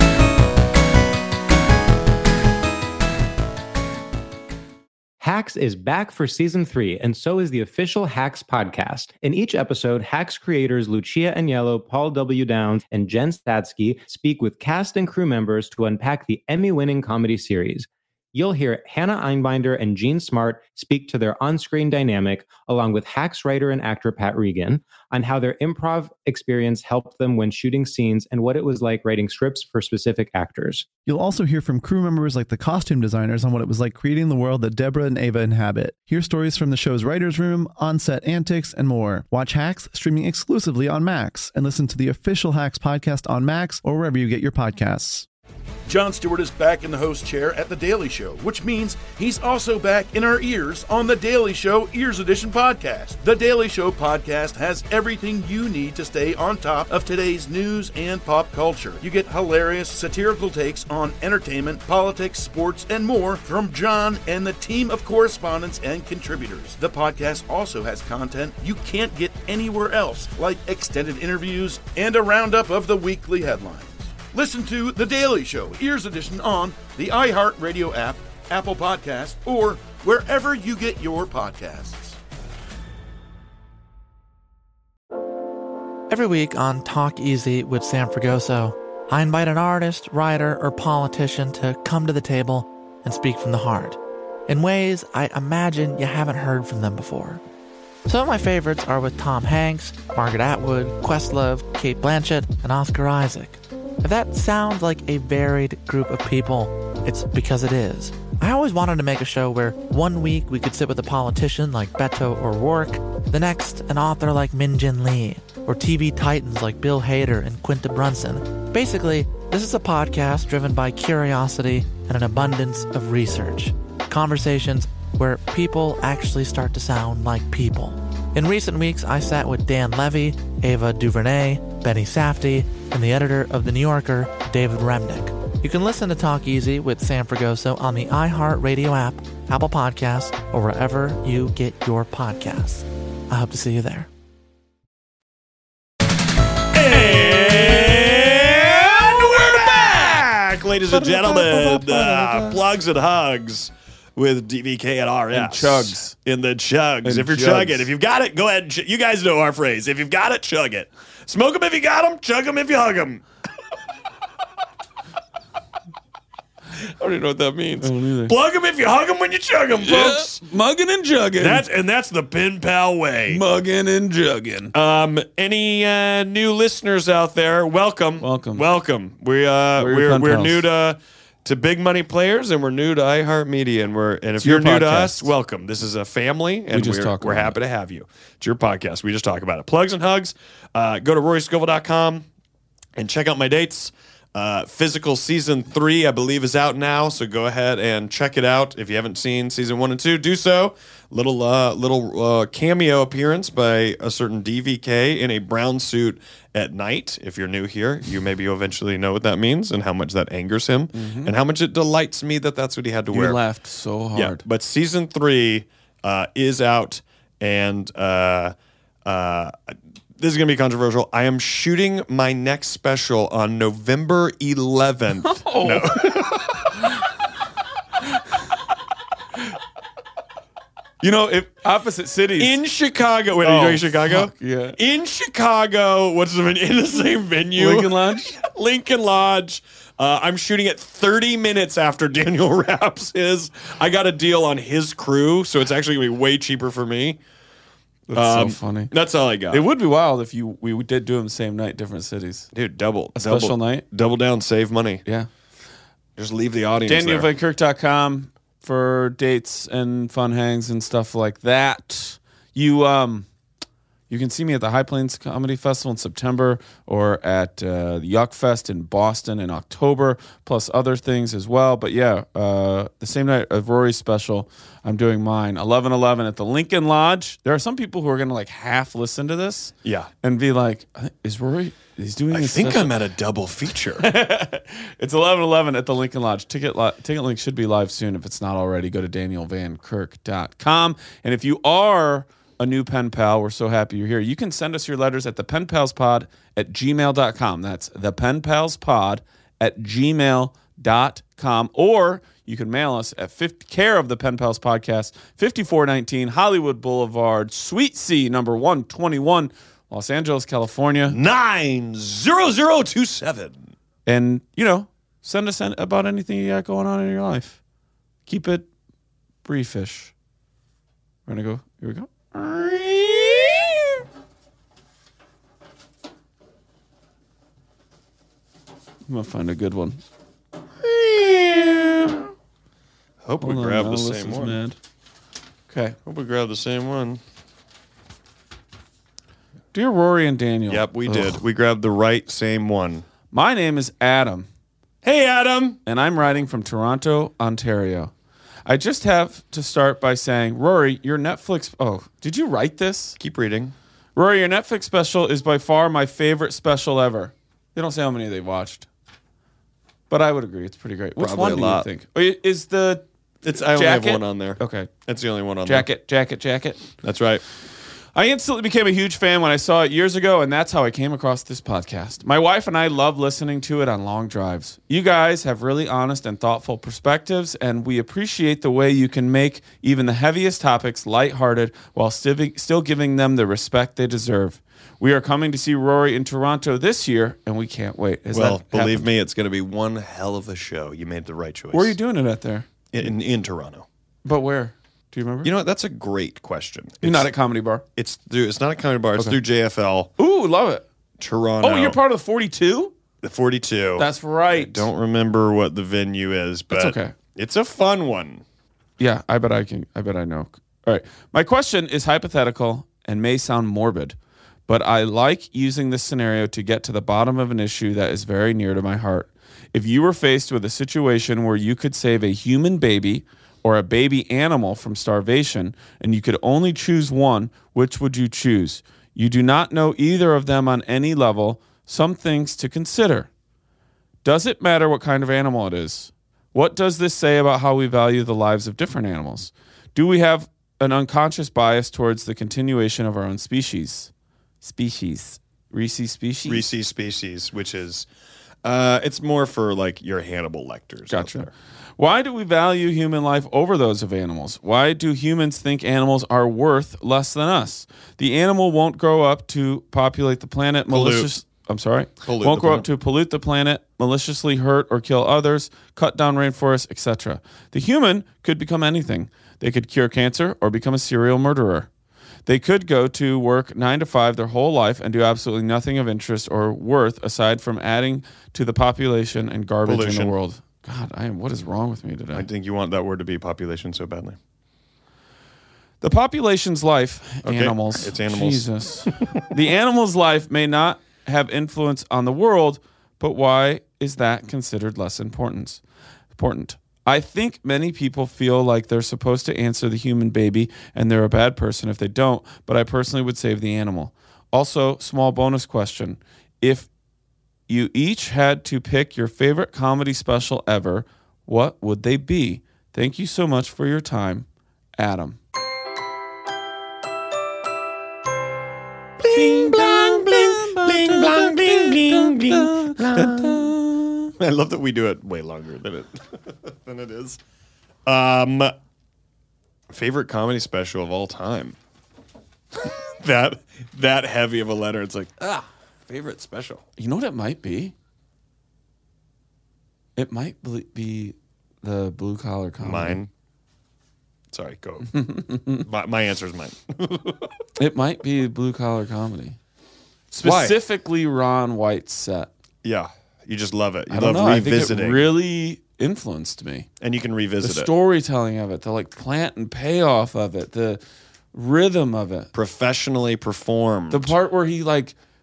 Hacks is back for season three, and so is the official Hacks podcast. In each episode, Hacks creators Lucia Agnello, Paul W. Downs, and Jen Statsky speak with cast and crew members to unpack the Emmy winning comedy series. You'll hear Hannah Einbinder and Gene Smart speak to their on screen dynamic, along with Hacks writer and actor Pat Regan, on how their improv experience helped them when shooting scenes and what it was like writing scripts for specific actors. You'll also hear from crew members like the costume designers on what it was like creating the world that Deborah and Ava inhabit. Hear stories from the show's writer's room, on set antics, and more. Watch Hacks streaming exclusively on Max and listen to the official Hacks podcast on Max or wherever you get your podcasts. Jon Stewart is back in the host chair at The Daily Show, which means he's also back in our ears on The Daily Show Ears Edition podcast. The Daily Show podcast has everything you need to stay on top of today's news and pop culture. You get hilarious satirical takes on entertainment, politics, sports, and more from John and the team of correspondents and contributors. The podcast also has content you can't get anywhere else, like extended interviews and a roundup of the weekly headlines. Listen to The Daily Show, Ears Edition, on the iHeartRadio app, Apple Podcasts, or wherever you get your podcasts. Every week on Talk Easy with Sam Fragoso, I invite an artist, writer, or politician to come to the table and speak from the heart in ways I imagine you haven't heard from them before. Some of my favorites are with Tom Hanks, Margaret Atwood, Questlove, Kate Blanchett, and Oscar Isaac. If that sounds like a varied group of people, it's because it is. I always wanted to make a show where one week we could sit with a politician like Beto or Rourke, the next, an author like Min Jin Lee, or TV titans like Bill Hader and Quinta Brunson. Basically, this is a podcast driven by curiosity and an abundance of research. Conversations where people actually start to sound like people. In recent weeks, I sat with Dan Levy, Ava DuVernay, Benny Safdie, and the editor of The New Yorker, David Remnick. You can listen to Talk Easy with Sam Fragoso on the iHeartRadio app, Apple Podcasts, or wherever you get your podcasts. I hope to see you there. And we're back, ladies and gentlemen. Uh, plugs and hugs with DVK and RS. And chugs. In the chugs. And if you're chugs. chugging, if you've got it, go ahead. and Ch- you guys know our phrase. If you've got it, chug it. Smoke them if you got them, chug them if you hug them. I don't even know what that means. Plug them if you hug them when you chug them, Yeah, folks. Mugging and jugging. That's and that's the pen pal way. mugging and jugging. Um, any uh, new listeners out there? Welcome, welcome, welcome. We uh, your we're pen we're pals. new to to big money players, and we're new to iHeartMedia, and we're and if It's your you're new to podcast. us, welcome. This is a family, and we just are talk we're about happy to have you. It's your podcast. We just talk about it. Plugs and hugs. Uh, go to RoryScoville.com and check out my dates. Uh, physical season three, I believe, is out now, so go ahead and check it out. If you haven't seen season one and two, do so. Little uh, little uh, cameo appearance by a certain DVK in a brown suit at night. If you're new here, you maybe you'll eventually know what that means and how much that angers him, Mm-hmm. and how much it delights me that that's what he had to You wear. laughed so hard. Yeah, but season three uh, is out, and uh, uh, this is going to be controversial. I am shooting my next special on November 11th. Oh. No. You know, if opposite cities in Chicago. Wait, are you Oh, doing Chicago? fuck, yeah. In Chicago, what's the, in the same venue? Lincoln Lodge? Lincoln Lodge. Uh, I'm shooting it 30 minutes after Daniel wraps his. I got a deal on his crew, so it's actually going to be way cheaper for me. That's so Um, funny. That's all I got. It would be wild if you we did do them same night, different cities. Dude, double. A double- special night? Double down, save money. Yeah. Just leave the audience. there. DanielVankirk.com for dates and fun hangs and stuff like that. You um, you can see me at the High Plains Comedy Festival in September or at uh, the Yuck Fest in Boston in October, plus other things as well. But yeah, uh, the same night of Rory's special, I'm doing mine 11 11 at the Lincoln Lodge. There are some people who are going to like half listen to this. Yeah. And be like, is Rory, he's doing I this think special? I'm at a double feature. It's 11:11 at the Lincoln Lodge. Ticket li- ticket link should be live soon if it's not already. Go to danielvankirk.com and if you are a new pen pal, we're so happy you're here. You can send us your letters at thepenpalspod at gmail.com. That's thepenpalspod at gmail.com. Or you can mail us at 50, care of the Pen Pals Podcast, 5419 Hollywood Boulevard, Suite C, number 121, Los Angeles, California. 90027. and you know send us an- about anything you got going on in your life keep it briefish we're gonna go here we go i'm gonna find a good one Hope we Hold on, grab the Alice same is one. mad. okay Hope we grab the same one. dear rory and daniel Yep, we Ugh. did. We grabbed the right same one. my name is adam Hey, Adam. and I'm writing from Toronto, Ontario. I just have to start by saying, Rory, your Netflix. Oh, did you write this? Keep reading. Rory, your Netflix special is by far my favorite special ever. They don't say how many they've watched, but I would agree. It's pretty great. Which Probably one a do lot. you think? I- Is the It's I only have Jacket? one on there. okay That's the only one on jacket, jacket, jacket? there. That's right. I instantly became a huge fan when I saw it years ago, and that's how I came across this podcast. My wife and I love listening to it on long drives. You guys have really honest and thoughtful perspectives, and we appreciate the way you can make even the heaviest topics lighthearted while stiv- still giving them the respect they deserve. We are coming to see Rory in Toronto this year, and we can't wait. Has well, that believe happened? me, it's going to be one hell of a show. You made the right choice. Where are you doing it at there? in, in Toronto. But where? Do you remember? You know what? That's a great question. You're not at Comedy Bar. It's through. It's not a comedy bar. It's Okay. through JFL. Ooh, love it. Toronto. Oh, you're part of the 42? the 42. That's right. Don't remember what the venue is, but That's okay. It's a fun one. Yeah, I bet I can. I bet I know. All right. My question is hypothetical and may sound morbid, but I like using this scenario to get to the bottom of an issue that is very near to my heart. If you were faced with a situation where you could save a human baby or a baby animal from starvation and you could only choose one, which would you choose? You do not know either of them on any level. Some things to consider. Does it matter what kind of animal it is? What does this say about how we value the lives of different animals? Do we have an unconscious bias towards the continuation of our own species? Species. Reese species. Reese species, which is, uh, it's more for like your Hannibal Lecters. Gotcha. Why do we value human life over those of animals? Why do humans think animals are worth less than us? The animal won't grow up to populate the planet Pollute. malicious. I'm sorry. Pollute won't the grow up planet. to pollute the planet, maliciously hurt or kill others, cut down rainforests, etc. The human could become anything. They could cure cancer or become a serial murderer. They could go to work nine to five their whole life and do absolutely nothing of interest or worth aside from adding to the population and garbage in Pollution. the world. God, I am. What is wrong with me today? I think you want that word to be population so badly. The population's life, Okay. animals. It's animals. Jesus. the animal's life may not have influence on the world, but why is that considered less important? Important. I think many people feel like they're supposed to answer the human baby and they're a bad person if they don't, but I personally would save the animal. Also, small bonus question. If you each had to pick your favorite comedy special ever, what would they be? Thank you so much for your time, Adam. Bling, bling, bling, bling, bling, bling, bling, bling, I love that we do it way longer than it than it is. Um, favorite comedy special of all time. that that heavy of a letter. It's like ah, favorite special. You know what it might be? It might bl- be the blue collar comedy. Mine. Sorry, go. my, my answer is mine. It might be blue collar comedy. Why? Specifically, Ron White's set. Yeah, you just love it. You I don't love know. I think it revisiting. really influenced me. and you can The revisit it. storytelling of it, the like plant and payoff of it, the rhythm of it. Professionally performed. The part where he like